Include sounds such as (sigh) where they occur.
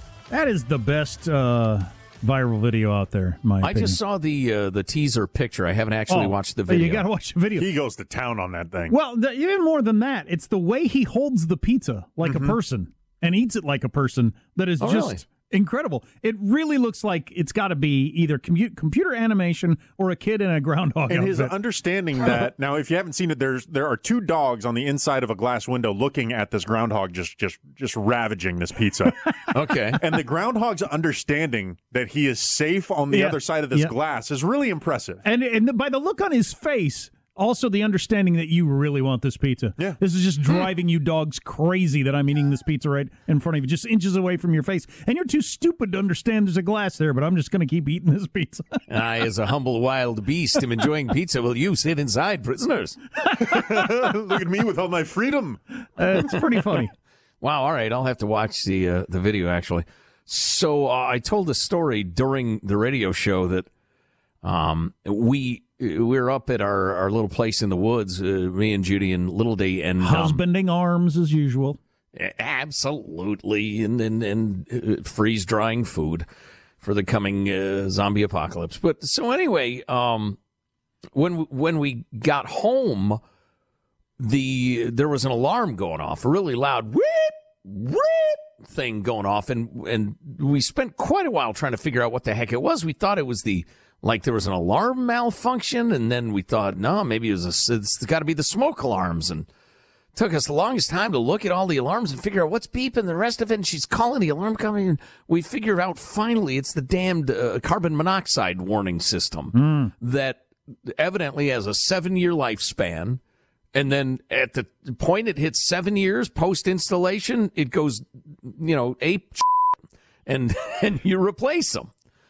That is the best uh, viral video out there. in my I opinion. just saw the uh, the teaser picture. I haven't actually Oh, watched the you video. gotta watch the video. He goes to town on that thing. Well, the, even more than that, it's the way he holds the pizza like Mhm. a person and eats it like a person that is Oh, just really? incredible. It really looks like it's got to be either commu- computer animation or a kid in a groundhog. and outfit. his understanding that (laughs) now, if you haven't seen it, there's there are two dogs on the inside of a glass window looking at this groundhog just just just ravaging (laughs) this pizza. okay, and the groundhog's understanding that he is safe on the Yeah. other side of this Yeah. glass is really impressive. (laughs) and and the, by the look on his face, also the understanding that you really want this pizza. Yeah, this is just driving you dogs crazy that I'm eating this pizza right in front of you, just inches away from your face, and you're too stupid to understand there's a glass there. But I'm just going to keep eating this pizza. (laughs) I, as a humble wild beast, am enjoying pizza while you sit inside, prisoners. Look at me with all my freedom. it's pretty funny. Wow. All right, I'll have to watch the uh, the video actually. So uh, I told a story during the radio show that um, we we were up at our, our little place in the woods, uh, me and Judy and Little D and um, Husbanding arms as usual. Absolutely, and and, and uh, freeze drying food for the coming uh, zombie apocalypse. But so anyway, um, when when we got home, the there was an alarm going off, a really loud whip whip thing going off, and and we spent quite a while trying to figure out what the heck it was. We thought it was the like there was an alarm malfunction, and then we thought no, maybe it was a, it's got to be the smoke alarms and. Took us the longest time to look at all the alarms and figure out what's beeping, the rest of it. And she's calling the alarm company, and we figure out finally it's the damned uh, carbon monoxide warning system that evidently has a seven year lifespan. And then at the point it hits seven years post installation, it goes, you know, ape (laughs) and and you replace them.